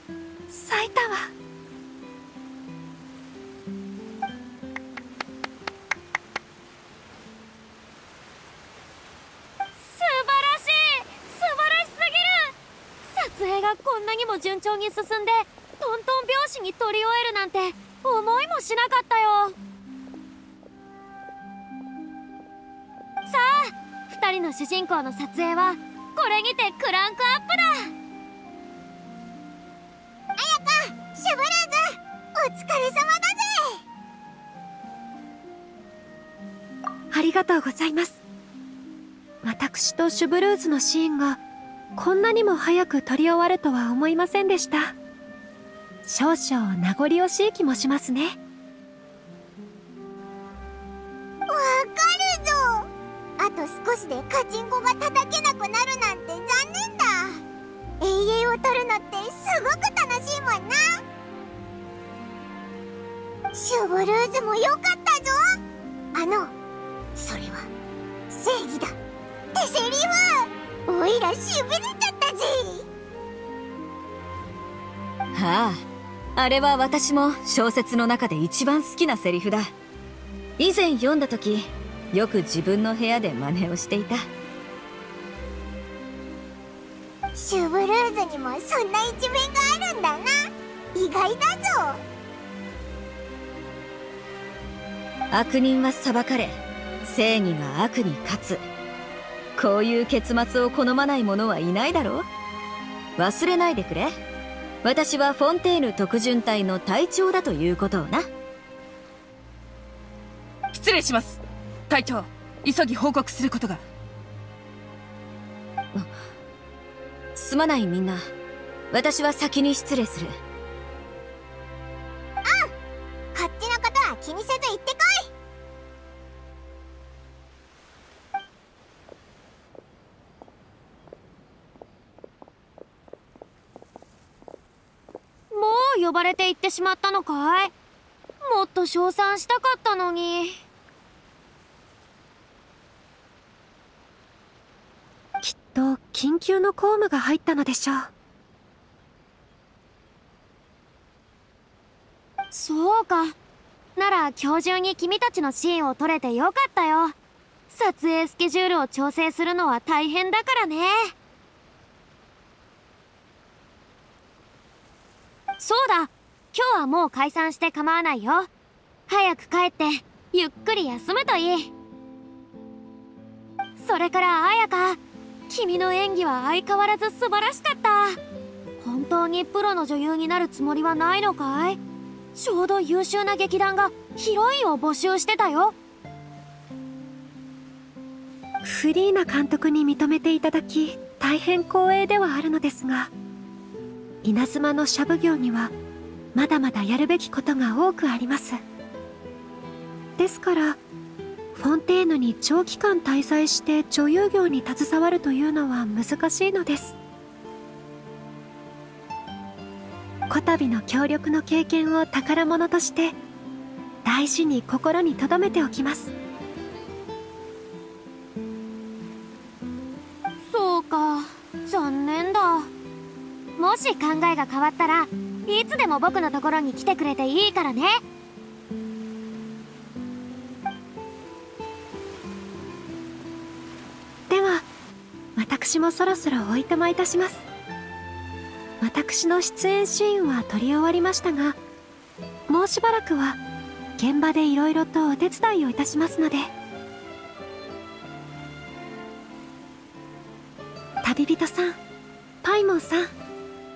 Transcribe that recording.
の主人公の撮影はこれにてクランクアップだ。シュブルーズお疲れ様だぜ。ありがとうございます。私とシュブルーズのシーンがこんなにも早く撮り終わるとは思いませんでした。少々名残惜しい気もしますね。わかると少しでカチンコが叩けなくなるなんて残念だ。永遠を取るのってすごく楽しいもんな。シュブルーズもよかったぞ。あのそれは正義だ。ってセリフ。おいらしびれちゃったぜ。あああれは私も小説の中で一番好きなセリフだ。以前読んだ時よく自分の部屋で真似をしていた。シュブルーズにもそんな一面があるんだな。意外だぞ。悪人は裁かれ正義が悪に勝つ。こういう結末を好まない者はいないだろう。忘れないでくれ。私はフォンテーヌ特巡隊の隊長だということをな。失礼します隊長急ぎ報告することが。すまないみんな。私は先に失礼する。こっちのことは気にせず行ってこい。もう呼ばれて行ってしまったのかい？もっと称賛したかったのにきっと緊急の公務が入ったのでしょう。そうか。なら今日中に君たちのシーンを撮れてよかったよ。撮影スケジュールを調整するのは大変だからね。そうだ。今日はもう解散して構わないよ。早く帰ってゆっくり休むといい。それから綾香。君の演技は相変わらず素晴らしかった。本当にプロの女優になるつもりはないのかい？ちょうど優秀な劇団がヒロインを募集してたよ。フリーな監督に認めていただき大変光栄ではあるのですが稲妻の社奉行にはまだまだやるべきことが多くあります。ですからフォンテーヌに長期間滞在して女優業に携わるというのは難しいのです。こたびの協力の経験を宝物として大事に心に留めておきます。そうか。残念だ。もし考えが変わったらいつでも僕のところに来てくれていいからね。私もそろそろおいとまいたします。私の出演シーンは撮り終わりましたがもうしばらくは現場でいろいろとお手伝いをいたしますので。旅人さんパイモンさん